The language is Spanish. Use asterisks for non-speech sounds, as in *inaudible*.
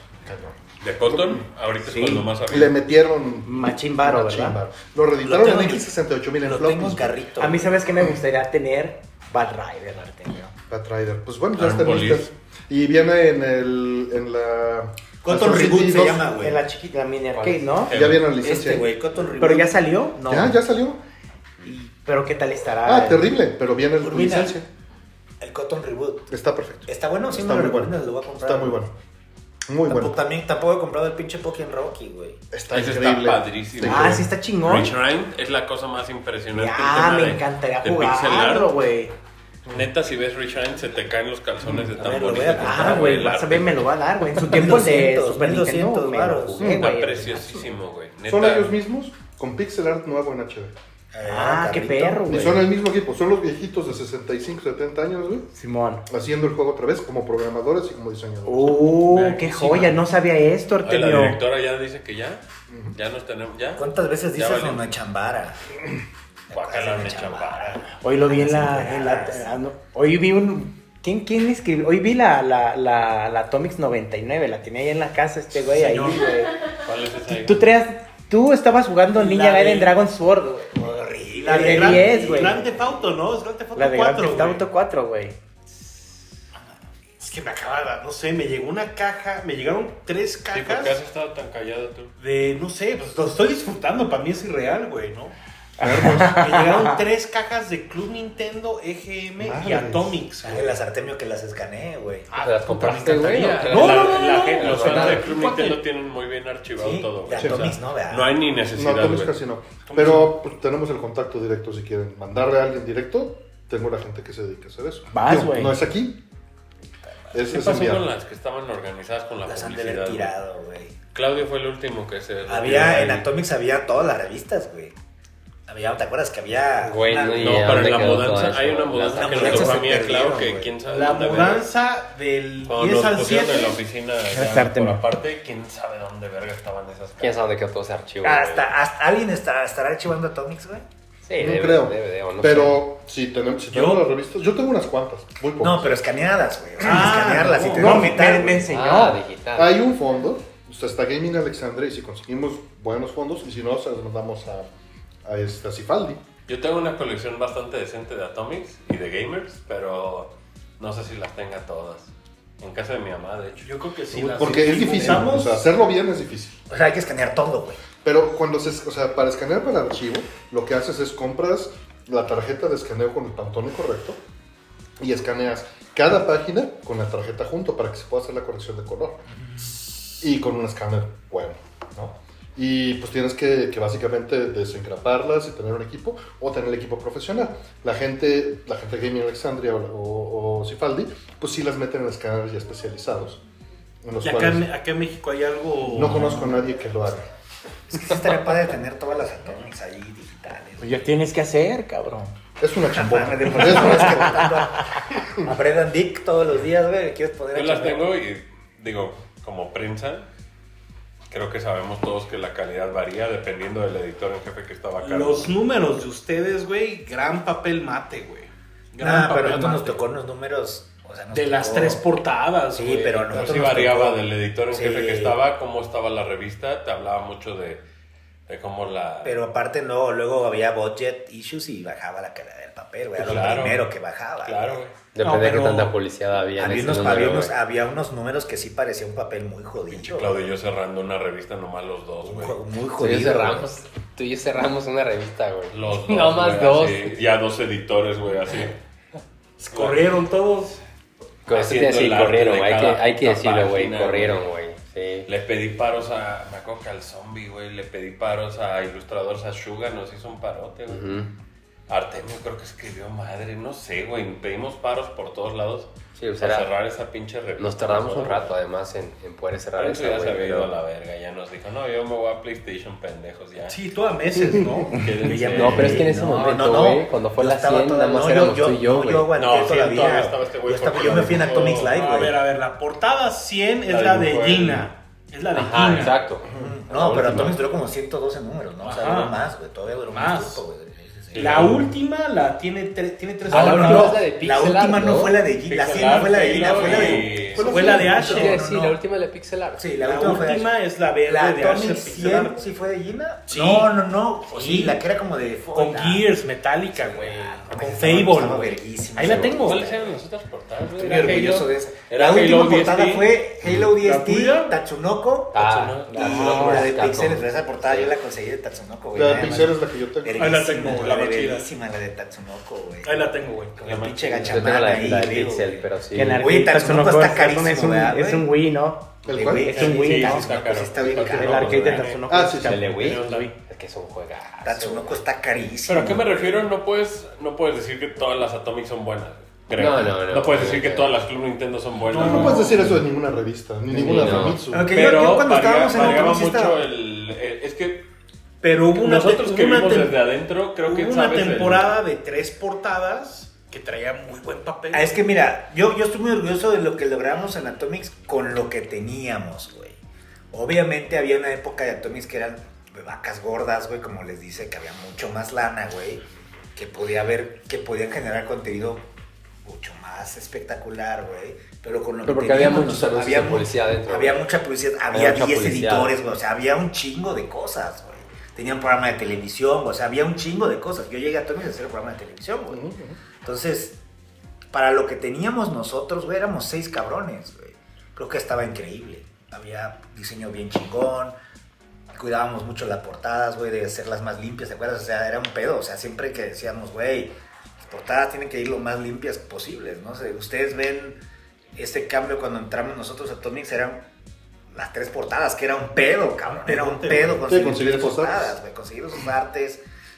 ¿De Cotton? Ahorita Sí. es cuando más Le arriba. metieron. Machín varo, machín ¿verdad? varo. Lo Lo reeditaron tengo en en- X68 mil en Lo floppy. tengo en carrito. A mí, güey. ¿sabes qué me gustaría tener? Bad Rider, Artemio. Pat Rider. Pues bueno, ya Iron está en Police. listas. Y viene en el. en la. Cotton la Soul Reboot City se 2. llama, Ah, güey. En la chiquita, la mini arcade, ¿no? Ya viene la licencia. Este, güey, Cotton Reboot. Pero ya salió, ¿no? Ya, ya salió. Y- Pero qué tal estará. Ah, el- terrible, pero viene la Urbina. licencia. El Cotton Reboot. Está perfecto. Está bueno, sí Está me muy lo bueno. recomiendas, lo voy a comprar. Está muy bueno. Muy Tampoco, bueno. También tampoco he comprado el pinche Pokémon Rocky, güey. Está Ese está increíble. padrísimo. Está Ah, increíble. sí está chingón. Rich Rind es la cosa más impresionante. en Ya, tema me de- encantaría de pixel art. jugarlo, güey. Neta, si ves Rich Rind, se te caen los calzones de A tan ver, lo voy bonito. a que comprar, está Ah, güey, el vas a arte. ver, me lo va a dar, güey. En *laughs* su tiempo de 1200, Super Nintendo 1200 me lo varos. jugué, Está güey. preciosísimo, güey. Son Neta, ellos mismos con pixel art nuevo en HD. Ah, qué carrito. perro, Ni güey. son el mismo equipo, son los viejitos de 65, 70 años, güey, Simón. haciendo el juego otra vez como programadores y como diseñadores. Uh, Verguísima. qué joya, no sabía esto, Ay, la Artemio. directora ya dice que ya. Ya nos tenemos. Ya. ¿Cuántas veces Ya dices valió. una chambara? Guacala de chambara. Hoy lo vi en Sí, la. en la- ah, no, hoy vi un. ¿Quién, quién escribió? Hoy vi la, la, la, la Atomics 99, la tenía ahí en la casa este güey ahí, Señor. güey. ¿Cuál es esa? Tú traías. Tú estabas jugando Ninja La Gaiden de- Dragon Sword, güey. Horrible. La de Gran- 10, güey. Grand Theft Auto, ¿no? Es Grand Theft Auto La de Grand 4, Theft güey. Auto 4, güey. Es que me acababa, no sé, me llegó una caja, me llegaron tres Sí, ¿por qué cajas has estado tan callado tú? de, no sé, pues lo estoy disfrutando, para mí es irreal, güey, ¿no? me llegaron tres cajas de Club Nintendo, EGM y Madres. Atomics, Ay, güey. las Artemio que las escaneé, güey. Ah, ¿Te las compraste, güey? o te las- No, La- no, no, no, la no, gente- no, los no, fans no, de no, Club no, Nintendo tienen muy bien archivado Sí, todo, güey. de O sea, Atomics, ¿no? ¿Verdad? No hay ni No, necesidad, Atomics güey. casi no. Pero pues, tenemos el contacto directo si quieren mandarle a alguien directo. Tengo la gente que se dedica a hacer eso. Vas, Digo, güey. No es aquí. Es, ¿Qué es pasó enviar. con las que estaban organizadas con la Las han de haber publicidad? güey? tirado, güey. Claudio fue el último que se... Había, en ahí. Atomics había todas las revistas, güey. Había, ¿te acuerdas que había? Güey, una- no, No, ¿Y a pero dónde en la quedó todo mudanza, eso? hay una Las mudanza que nos mudanzas tocó a se mí, a Clau, perdieron, que güey. quién sabe La dónde verga. mudanza del Cuando 10 nos al pusieron 7. en la oficina Gracias, ya, por Artemio. aparte, quién sabe dónde verga estaban esas ¿Quién cajas. sabe dónde quedó todo ese archivo? Ah, güey? Hasta, hasta- ¿Alguien está- estará archivando Atomics, güey? Sí, No debe, creo. debe, debe, o no sé. pero si tenemos, si tenemos Yo- las revistas, yo tengo unas cuantas, muy pocas. No, pero escaneadas, güey. O sea, Ah, escanearlas y no, te No, no, me, me- me enseñó. Ah, digital. Hay un fondo, o sea, está Gaming Alexandria y si conseguimos buenos fondos y si no, se los mandamos a, a, este, a Cifaldi. Yo tengo una colección bastante decente de Atomics y de Gamers, pero no sé si las tenga todas. En casa de mi mamá, de hecho. Yo creo que sí. las Porque es difícil, o usamos. sea, hacerlo bien es difícil. O sea, hay que escanear todo, güey. Pero cuando se, o sea, para escanear para el archivo, lo que haces es compras la tarjeta de escaneo con el pantone correcto y escaneas cada página con la tarjeta junto para que se pueda hacer la corrección de color. Y con un escáner bueno, ¿no? Y pues tienes que, que básicamente desengraparlas y tener un equipo o tener el equipo profesional. La gente, la gente de Gaming Alexandria o, o, o Cifaldi, pues sí las meten en escáneres ya especializados. En los Y acá, cuales en- acá en México hay algo. no conozco a nadie que lo haga. Es que sí estaría padre tener todas las Atomics ahí digitales. güey. Pues ya tienes que hacer, cabrón. Es *laughs* una chambota. *laughs* Mames, de Es por sí una estás escaneando A Brendan Dick todos los días, güey. ¿Quieres poder Yo las archivar? tengo y digo, como prensa, creo que sabemos todos que la calidad varía dependiendo del editor en jefe que estaba a cargo. Los números de ustedes, güey, gran papel mate, güey. Gran Nah, pero a papel nosotros nos mate. tocó unos números. O sea, nos De las tocó- tres portadas, Oh. Sí, güey. pero no- Pero nosotros sí nos variaba tocó- del editor en Sí. jefe que estaba, cómo estaba la revista, te hablaba mucho de, de cómo la... Pero aparte, no, luego había budget issues y bajaba la calidad del papel, güey. Era Claro. lo primero que bajaba. Claro, güey. güey. Depende de qué pero- tanta publicidad había en Había ese unos, número, había, unos, güey. había unos números que sí parecía un papel muy jodido. Claudio y güey. yo cerrando una revista nomás los dos, Un güey. juego Muy Tú y yo jodido. güey. cerramos, tú y yo cerramos una revista, güey. *laughs* Los dos, no más güey, dos. así. Ya dos editores, güey, así. Corrieron todos. Con eso te iba Haciendo a decir, el arte corrieron, de güey. Hay que, cada hay que puta decirlo, güey. página, Corrieron, güey. güey. Sí. Le pedí paros a... Me acuerdo que al zombie, güey. Le pedí paros a ilustradores, a Suga. Nos hizo un parote, güey. Ujú. Artemio creo que escribió madre. No sé, güey. Pedimos paros por todos lados Sí, o sea, para Pues era- cerrar esa pinche revista. Nos tardamos un Nosotros, rato, además, en, en poder cerrar Renzo eso, ya se güey. había pero- ido a la verga, ya nos dijo, no, yo me voy a PlayStation, pendejos, ya. Sí, todas *laughs* meses, ¿no? Y ya- Quédense. No, pero es que en ese momento, güey, cuando fue yo la estaba 100, nada más no, éramos yo, tú y yo, no, güey. Yo aguanté No, sí, todavía todavía. estaba este güey yo, estaba- porque yo lo me fui en dijo- Atomics Live, No, a güey. ver, a ver, la portada 100 es La la de dibujó él. Gina. Es la de Ajá, Gina. exacto. No, pero última. Atomics duró como 112 números, ¿no? O sea, Ajá. duró más, güey. Todavía duró Más. más tiempo, güey. Sí, sí, sí. La última la tiene, tre- tiene tres Ah, No, la no, última no, es la de la Pixel última Art, no ¿no? fue la de Gina, la Pixel 100 no fue la de Art, Gina, fue la y- de... Fue la de Sí, No, no, Ah, sí, Asher. Ah, no. la última es la de Pixel Art. Sí, La, la última fue de última Asher. es la verde ¿La de Asher Atomic Pixel 100 Art. sí fue de Gina? Sí. Pues No, no, no. Sí. Sí, la que era como de... Con foil, Gears, Metallica, güey. Ah, Con estaba- Fable, estaba güey. verguísima Ahí esa, la güey. tengo. ¿Cuáles eran las otras portadas? güey? Estoy Era orgulloso Halo- de esa. era La última Halo portada 10D. fue Halo tuya? DST, Tatsunoko. Ah, y la Tatsunoko la de Capcom. Pixeles, esa portada yo la conseguí de Tatsunoko, güey. La de nada más. Pixel es la que yo tengo. Verguísima, Ahí la tengo, güey, la de mochila. verguísima, la de Tatsunoko, güey. Ahí la tengo, güey. Con el pinche Yo tengo gachamán la, ahí, la de digo, Pixel, güey. pero sí. Que en Güey, arcade Tatsunoko Tatsunoko está Tatsunoko es un- carísimo, Es un ¿verdad, Wii, ¿no? ¿El Eh, cual? güey, Es un sí, Wii, sí, ¿no? pues, Tatsunoko Está sí está caro. bien Está caro, El arcade de güey. Tatsunoko. Ah, sí, sí. ¿El de Wii? Tenemos la Wii. Es que es un juegazo. Tatsunoko está carísimo. ¿Pero a qué me refiero? No puedes, no puedes decir que todas las Atomic son buenas. Creo. No, no, no. No puedes decir que todas las Club Nintendo son buenas. No, no puedes decir eso de ninguna revista, ni ninguna no. Famitsu. Ok. Pero Yo- yo cuando varía- estábamos en variaba Atomic sí mucho estaba- el, el- Es que Pero hubo una, nosotros te- que una vimos tem- desde adentro, creo que hubo una sabes el- temporada de tres portadas que traía muy buen papel. Ah, Es que mira, yo, yo estoy muy orgulloso de lo que logramos en Atomics con lo que teníamos, güey. Obviamente había una época de Atomics que eran vacas gordas, güey, como les dice, que había mucho más lana, güey. que podía haber, que podían generar contenido mucho más espectacular, güey. Pero con lo Pero que porque había teníamos, muchos nosotros- anuncios de mu- publicidad adentro, Había güey. mucha publicidad, Había había mucha 10 publicidad. editores, güey. O sea, había un chingo de cosas, güey. Tenía un programa de televisión, güey, o sea, había un chingo de cosas. Yo llegué a Tommy's a hacer el programa de televisión, güey. Entonces, para lo que teníamos nosotros, güey, éramos seis cabrones, güey. Creo que estaba increíble. Había diseño bien chingón. Cuidábamos mucho las portadas, güey, de hacerlas más limpias, ¿te acuerdas? O sea, era un pedo. O sea, siempre que decíamos, güey, las portadas tienen que ir lo más limpias posibles, ¿no? O sea, Ustedes ven este cambio cuando entramos nosotros a Tomix, eran las tres portadas, que era un pedo, cabrón. Era un pedo conseguir, conseguir tus esos portadas, artes. güey, conseguir esos artes.